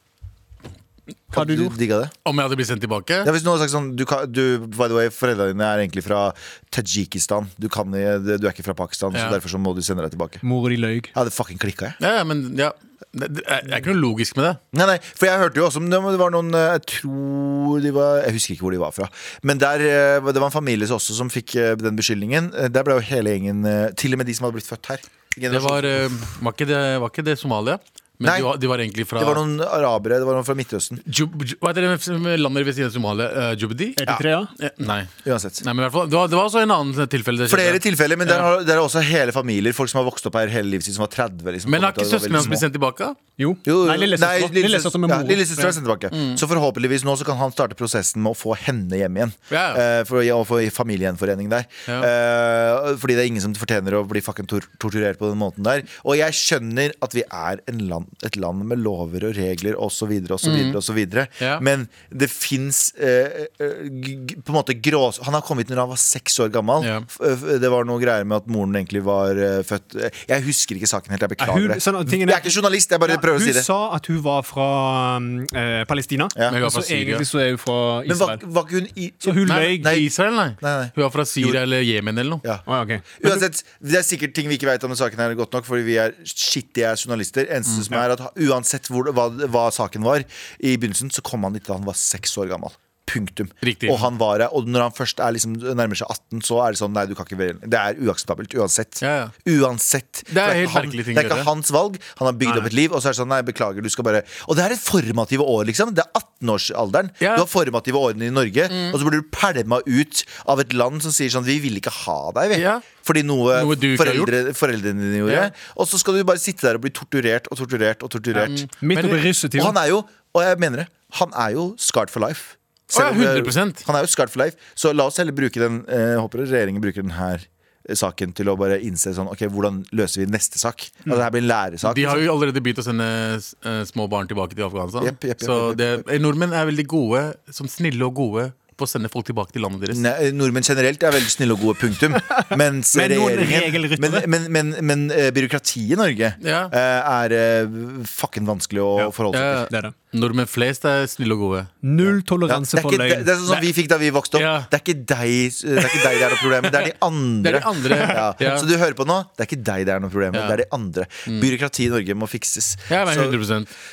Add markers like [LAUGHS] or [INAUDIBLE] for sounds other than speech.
Kan du digga det? Om jeg hadde blitt sendt tilbake? Ja, hvis noen har sagt sånn du, kan, du, By the way, foreldrene dine er egentlig fra Tadsjikistan. Du, kan i- du er ikke fra Pakistan, Ja. så derfor så må du sende deg tilbake. Mora di løy. Jeg hadde fucking klikka, jeg. Ja, ja, men ja. Det, det er det er ikke noe logisk med det. Nei, nei, for jeg hørte jo også om det det var noen eh, Jeg tror de var Jeg husker ikke hvor de var fra. Men der, eh, var- det var en familie også som fikk eh, den beskyldningen. Eh, Der ble jo hele gjengen eh, Til og med de som hadde blitt født her. Det var, eh, var, ikke, det, var ikke det Somalia? Men Nei. de var, de var egentlig fra det var noen arabere. Det var noen fra Midtøsten. Jub, Ju- hva heter det med landet ved siden av Somalia? Uh, Jubdi? Ja. Eh, Nei. Uansett. Nei, men i hvert fall, det var, det var også en annen tilfelle. det Flere skjedde. tilfeller, men der, har, der er også hele familier. Folk som har vokst opp her hele livet sitt, som var 30. Liksom, Men har kommet og var ikke søstrene veldig hans blitt små. sendt tilbake? Jo. Jo, Nei, nei, lillesøster. Lillesøster med ja, mor. Mm. lillesøster er sendt tilbake. Så forhåpentligvis nå så kan han starte prosessen med å få henne hjem igjen. Ja, ja. Eh, for å ja, å få familiegjenforening der. Ja. Eh, fordi det er ingen som fortjener å bli fucking tor torturert på den måten der. Og jeg skjønner at vi er en land, land, et land med lover og regler osv. Mm. osv. Ja. Men det fins eh, eh, g- g- på en måte grås... Han har kommet når han var seks år gammel. Ja. F- eh, f- Det var noe greier med at moren egentlig var eh, født Jeg husker ikke saken helt. Jeg Ja, hun- beklager det. sånn, tingen er- Jeg er ikke journalist, jeg bare Ja, prøver å si hun det. sa at hun var fra mm, eh, Palestina. Ja. Men hun er fra Så Syria. egentlig så er hun fra Men var, Israel. var ikke hun i Så hun Nei, løy. nei, Nei. Israel, nei. Nei, nei. Hun er fra Syria eller Jemen eller noe. ja. Å, ja, ok. Men du- Uansett, Det er sikkert ting vi ikke vet om den saken her godt nok, fordi vi er skittige journalister. Eneste Mm. som er at ha- Uansett hvor, hva, hva saken var i begynnelsen, så kom han dit da han var seks år gammel. Punktum. Riktig. Og, han var, her, og når han først er liksom, nærmer seg 18, så er det sånn Nei, du kan ikke være Det er uakseptabelt. Uansett. Ja, ja. Uansett. Det er helt ikke han, merkelige ting det er å ikke gjøre. hans valg. Han har bygd opp et liv, og så er det sånn Nei, beklager, du skal bare Og det er et formative år, liksom. Det er 18-årsalderen. Ja. Mm. Du har formative årene i Norge, og så blir du pælma ut av et land som sier sånn Vi vil ikke ha deg, vi. [LAUGHS] Ja. Fordi noe, Noe du ikke har foreldre, foreldrene dine gjorde. Ja. Og så skal du bare sitte der og bli torturert og torturert og torturert. Midt Men- oppi Og russetiden. han er jo, og jeg mener det, han er jo scarred for life. Å ja, om det er- 100%. Han er jo scarred for life. Så la oss heller bruke den eh, Jeg håper regjeringen bruker den her eh, saken til å bare innse sånn Ok, hvordan løser vi neste sak? Altså, det her blir en læresak. Mm. De har jo allerede begynt å sende eh, små barn tilbake til Afghanistan. Jepp, jepp, jepp, så jepp, det, eh, nordmenn er veldig gode, som snille og gode, på å sende folk tilbake til landet deres. Nei, nordmenn generelt er veldig snille og gode, [LAUGHS] punktum. Mens Men noen regjeringen men, regelryttere. men, men, men eh, byråkratiet i Norge Ja. eh, er eh, fucking vanskelig å forholde seg til. Ja, Eh, Det er det. nordmenn flest er snille og gode. Null Ja, toleranse det, er for ikke, det, løgn. det er sånn som vi fikk da vi vokste opp. Ja. Det, er ikke deg, det er ikke deg det er noe problem med, det er de andre. Det er de [LAUGHS] andre. Ja. Ja. Så du hører på nå, det er ikke deg det er noe problem med, Ja. det Mm. er de andre. Byråkratiet i Norge må fikses. Jeg er Så, 100